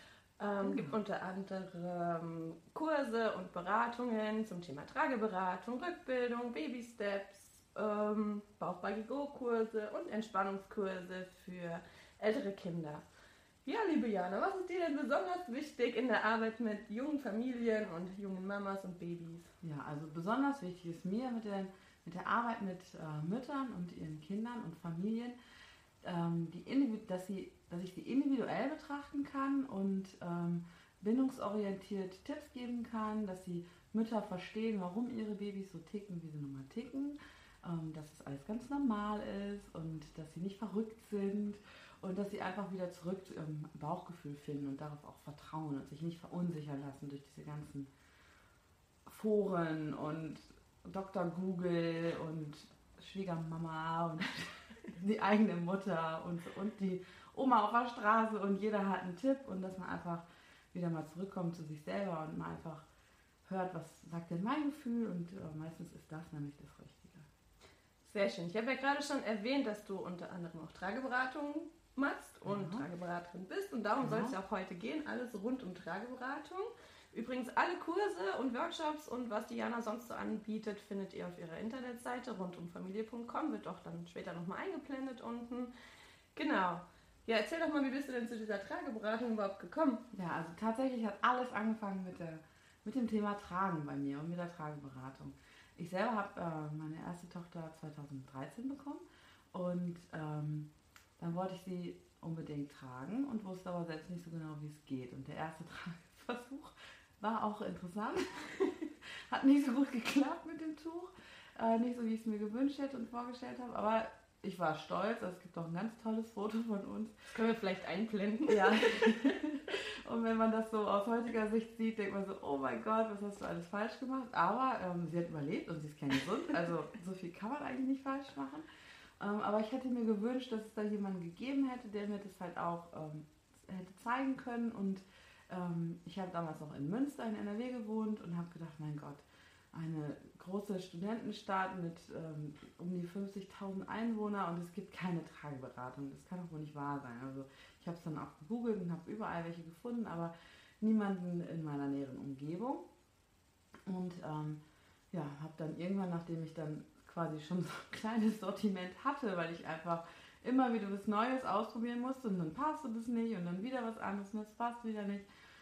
Ähm, Gibt unter anderem Kurse und Beratungen zum Thema Trageberatung, Rückbildung, Baby-Steps, ähm, Bauchbaggy-Go-Kurse und Entspannungskurse für ältere Kinder. Ja, liebe Jana, was ist dir denn besonders wichtig in der Arbeit mit jungen Familien und jungen Mamas und Babys? Ja, also besonders wichtig ist mir mit der, mit der Arbeit mit äh, Müttern und ihren Kindern und Familien, ähm, die, dass, sie, dass ich sie individuell betrachten kann und ähm, bindungsorientiert Tipps geben kann, dass sie Mütter verstehen, warum ihre Babys so ticken, wie sie nun mal ticken ähm, dass es alles ganz normal ist und dass sie nicht verrückt sind und dass sie einfach wieder zurück im Bauchgefühl finden und darauf auch vertrauen und sich nicht verunsichern lassen durch diese ganzen Foren und Dr. Google und Schwiegermama und die eigene Mutter und, und die Oma auf der Straße und jeder hat einen Tipp und dass man einfach wieder mal zurückkommt zu sich selber und mal einfach hört, was sagt denn mein Gefühl und äh, meistens ist das nämlich das Richtige. Sehr schön. Ich habe ja gerade schon erwähnt, dass du unter anderem auch Trageberatung machst und mhm. Trageberaterin bist. Und darum mhm. soll es ja auch heute gehen. Alles rund um Trageberatung. Übrigens, alle Kurse und Workshops und was Diana sonst so anbietet, findet ihr auf ihrer Internetseite rundumfamilie.com. Wird auch dann später nochmal eingeblendet unten. Genau. Ja, erzähl doch mal, wie bist du denn zu dieser Trageberatung überhaupt gekommen? Ja, also tatsächlich hat alles angefangen mit, der, mit dem Thema Tragen bei mir und mit der Trageberatung. Ich selber habe äh, meine erste Tochter 2013 bekommen und ähm, dann wollte ich sie unbedingt tragen und wusste aber selbst nicht so genau, wie es geht. Und der erste Versuch war auch interessant. Hat nicht so gut geklappt mit dem Tuch. Äh, nicht so, wie ich es mir gewünscht hätte und vorgestellt habe. Aber ich war stolz. Es gibt auch ein ganz tolles Foto von uns. Das können wir vielleicht einblenden. Ja. Und wenn man das so aus heutiger Sicht sieht, denkt man so, oh mein Gott, was hast du alles falsch gemacht? Aber ähm, sie hat überlebt und sie ist kerngesund. Also so viel kann man eigentlich nicht falsch machen. Ähm, aber ich hätte mir gewünscht, dass es da jemanden gegeben hätte, der mir das halt auch ähm, hätte zeigen können. Und ähm, ich habe damals noch in Münster in NRW gewohnt und habe gedacht, mein Gott, eine große Studentenstadt mit ähm, um die 50.000 Einwohnern und es gibt keine Trageberatung. Das kann doch wohl nicht wahr sein. Also ich habe es dann auch gegoogelt und habe überall welche gefunden, aber niemanden in meiner näheren Umgebung. Und ähm, ja, habe dann irgendwann, nachdem ich dann quasi schon so ein kleines Sortiment hatte, weil ich einfach immer wieder was Neues ausprobieren musste und dann passte das nicht und dann wieder was anderes und das passt wieder nicht.